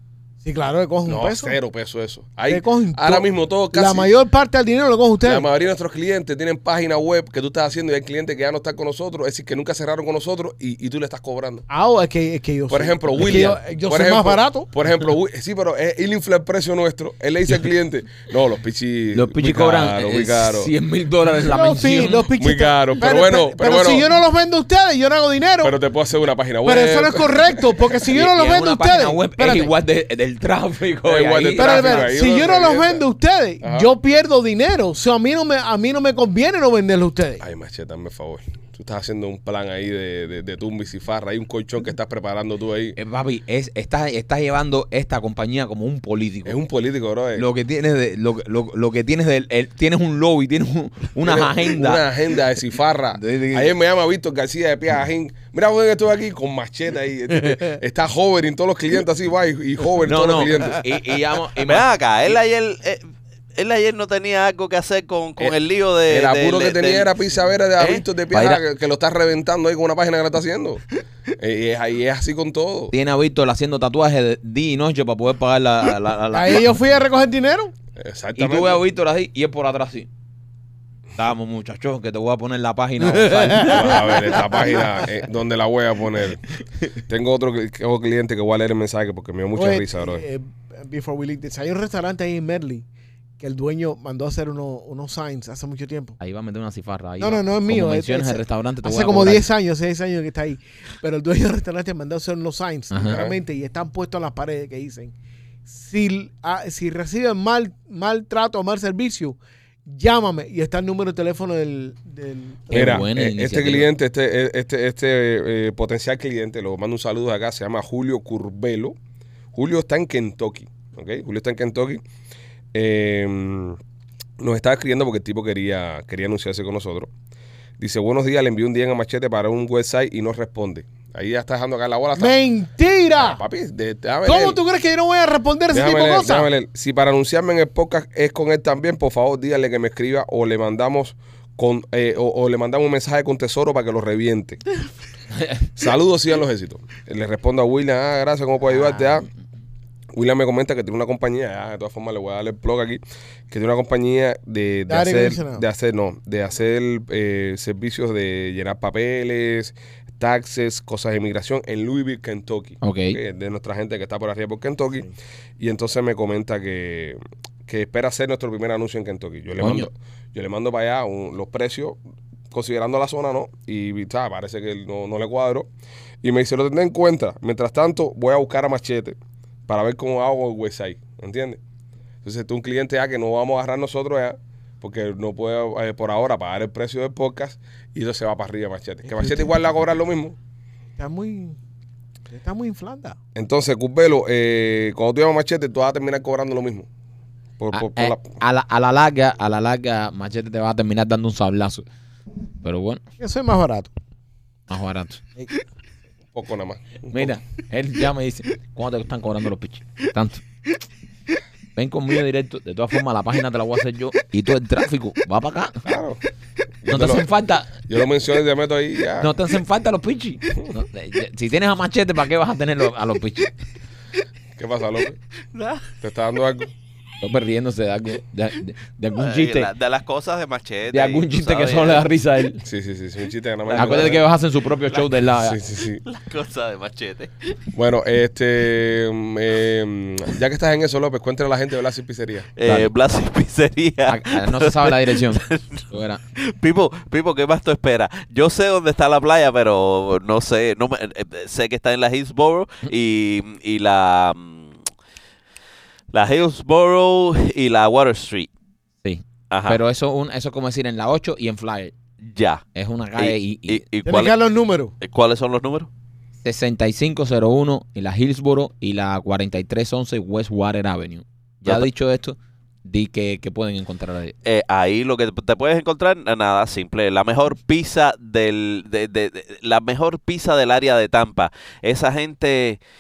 Sí, claro, le cogen No, un peso. cero peso eso. Ahí, Le cogen ahora todo. mismo todo casi... La mayor parte del dinero lo coge usted. La mayoría de nuestros clientes tienen página web que tú estás haciendo y hay clientes que ya no están con nosotros, es decir, que nunca cerraron con nosotros y, y tú le estás cobrando. Ah, o es que, es que yo Por soy- ejemplo, es que William. Yo, yo por soy más ejemplo- barato. Por ejemplo, Wi- sí, pero eh, él infla el precio nuestro. Él le dice al cliente, no, los pichis. Los muy pichis caro, cobran eh, muy caro. 100 mil dólares la No, sí, mención. los pichitos. Muy caro, pero bueno, pero bueno. si yo no los vendo a ustedes, yo no hago dinero. Pero te puedo hacer una página web. Pero eso no es correcto, porque si yo no Y- los y en vendo a una ustedes. página web espérate, es igual de- del tráfico. Es y igual de ahí- espérate, tráfico, espérate, ahí si uno yo no los revienta. vendo a ustedes, Ajá. yo pierdo dinero. O sea, a mí no me, a mí no me conviene no venderlo a ustedes. Ay, macheta, hazme favor. Tú estás haciendo un plan ahí de, de, de tumbis y farra. Hay un colchón que estás preparando tú ahí. Eh, papi, es, estás, estás llevando esta compañía como un político. Es un político, bro. eh. Lo que tienes de, lo, lo- lo que tienes del, el- tienes un lobby, tienes un- Tiene unas Una agendas. agenda de cifarra. De- de- Ayer me llama Víctor García de Pia Ajín. Mira, joven, que estoy aquí con macheta ahí. este, Está hovering todos los clientes así, va, y, y hovering No, todos no. los clientes. Y, y llamo- y Ven ma- acá, él ayer, eh, él ayer no tenía algo que hacer con, con Eh, el lío de. el apuro del- que tenía del- era Pizza Vera de ¿Eh? Víctor de Para Piaja, ir que, que lo está reventando ahí con una página que la está haciendo. Eh, y, es, ahí es así con todo. tiene a Víctor haciendo tatuajes de día y noche para poder pagar la. la- la- la- Ahí yo fui a recoger dinero. y Exactamente. tú ves a Víctor así y es por atrás así. Estamos, muchachos, que te voy a poner la página. Gonzalo. a ver, esta página, eh, ¿dónde la voy a poner? Tengo otro, cli- otro cliente que voy a leer el mensaje porque me dio mucha Oye, risa, bro. eh, before we leave this, hay un restaurante ahí en Merly que el dueño mandó a hacer uno- unos signs hace mucho tiempo. Ahí va a meter una cifarra. ahí No, va. no, no es Como mío, es- mencionas es- el restaurante. Ah, te voy Hace a como cobrar. 10 años, 6 años que está ahí. Pero el dueño del restaurante mandó a hacer unos signs, Ajá. literalmente, y están puestos en las paredes que dicen: si, ah, si reciben mal, mal trato o mal servicio, llámame. Y está el número de teléfono del. del- Qué Mira, buena eh, este iniciativa. cliente, este, eh, este, este eh, eh, potencial cliente, lo mando un saludo de acá, se llama Julio Curbelo. Julio está en Kentucky, ¿ok? Julio está en Kentucky. Eh, nos está escribiendo porque el tipo quería, quería anunciarse con nosotros. Dice, buenos días, le envié un día a Machete para un website y no responde. Ahí ya está dejando acá la bola. está- ¡Mentira! Papi, de- déjame ¿Cómo leer. tú crees que yo no voy a responder ese Déjame tipo de leer, cosas? déjame leer. Si para anunciarme en el podcast es con él también, por favor dígale que me escriba o le mandamos con eh, o, o le mandamos un mensaje con tesoro para que lo reviente. Saludos y a los éxitos. Le respondo a William, ah, gracias, ¿cómo puedo ayudarte? Ah, William me comenta que tiene una compañía, ah, de todas formas le voy a dar el plug aquí, que tiene una compañía de, de De aire hacer, acondicionado. de hacer, no, de hacer eh, servicios de llenar papeles, taxes, cosas de inmigración en Louisville, Kentucky. Ok. Ah, Que es de nuestra gente que está por arriba por Kentucky. Y entonces me comenta que, que espera hacer nuestro primer anuncio en Kentucky. Yo le Coño. mando, yo le mando para allá un- los precios, considerando la zona, ¿no? Y ta, parece que no, no le cuadro. Y me dice, lo tendré en cuenta. Mientras tanto, voy a buscar a Machete para ver cómo hago el website. ¿Entiendes? Entonces, tú un cliente ya que no vamos a agarrar nosotros ya, porque no puede eh, por ahora pagar el precio del podcast y eso se va para arriba Machete. Que Machete igual le va a cobrar lo mismo. Está muy. Está muy inflanda. Entonces, Curbelo, eh, cuando tú llamas Machete, tú vas a terminar cobrando lo mismo. Por, A, por- por eh, la- a la, a la larga, a la larga, Machete te va a terminar dando un sablazo. Pero bueno, Yo soy más barato. más barato. poco nada más. Mira, él ya me dice, ¿cuánto te están cobrando los pichis? Tanto. Ven conmigo directo. De todas formas, la página te la voy a hacer yo. Y todo el tráfico va para acá. Claro. Yo, No te te lo, hacen falta. yo lo menciono y te meto ahí ya. No te hacen falta los pichis. No, eh, eh, si tienes a machete, ¿para qué vas a tener lo- a los pichis? ¿Qué pasa, López? Nah. ¿Te está dando algo? Estoy perdiéndose de, algo, de, de- de algún Ay, chiste. la- de las cosas de machete. De y algún tú chiste que sabes, solo le da risa a él. Sí, sí, sí. Es un chiste que nada más. Acuérdate que ellos hacen su propio show de la... Sí, sí, sí. Las cosas de machete. Bueno, este. mm, eh, ya que estás en eso, López, cuéntale a la gente de Blas y Pizzería. Dale. Eh, Blas y Pizzería. Ah, No se sabe la dirección. Tú verás. Pipo, Pipo, ¿qué más tú esperas? Yo sé dónde está la playa, pero no sé. No me- eh, eh, sé que está en la Hillsborough y, y la. mm, La Hillsborough y la Water Street. Sí. Ajá. Pero eso, un, eso es como decir en la 8 y en Flyer. ya. Es una calle y, y- y- y Tienes cuál- que dar los números. ¿Cuáles son los números? 6501 y la Hillsboro y la 4311 Westwater Avenue. Ya Apa. dicho esto, di que, que pueden encontrar ahí. Eh, ahí lo que te- te puedes encontrar, na- nada, simple. La mejor pizza del. de- de- de- la mejor pizza del área de Tampa. Esa gente.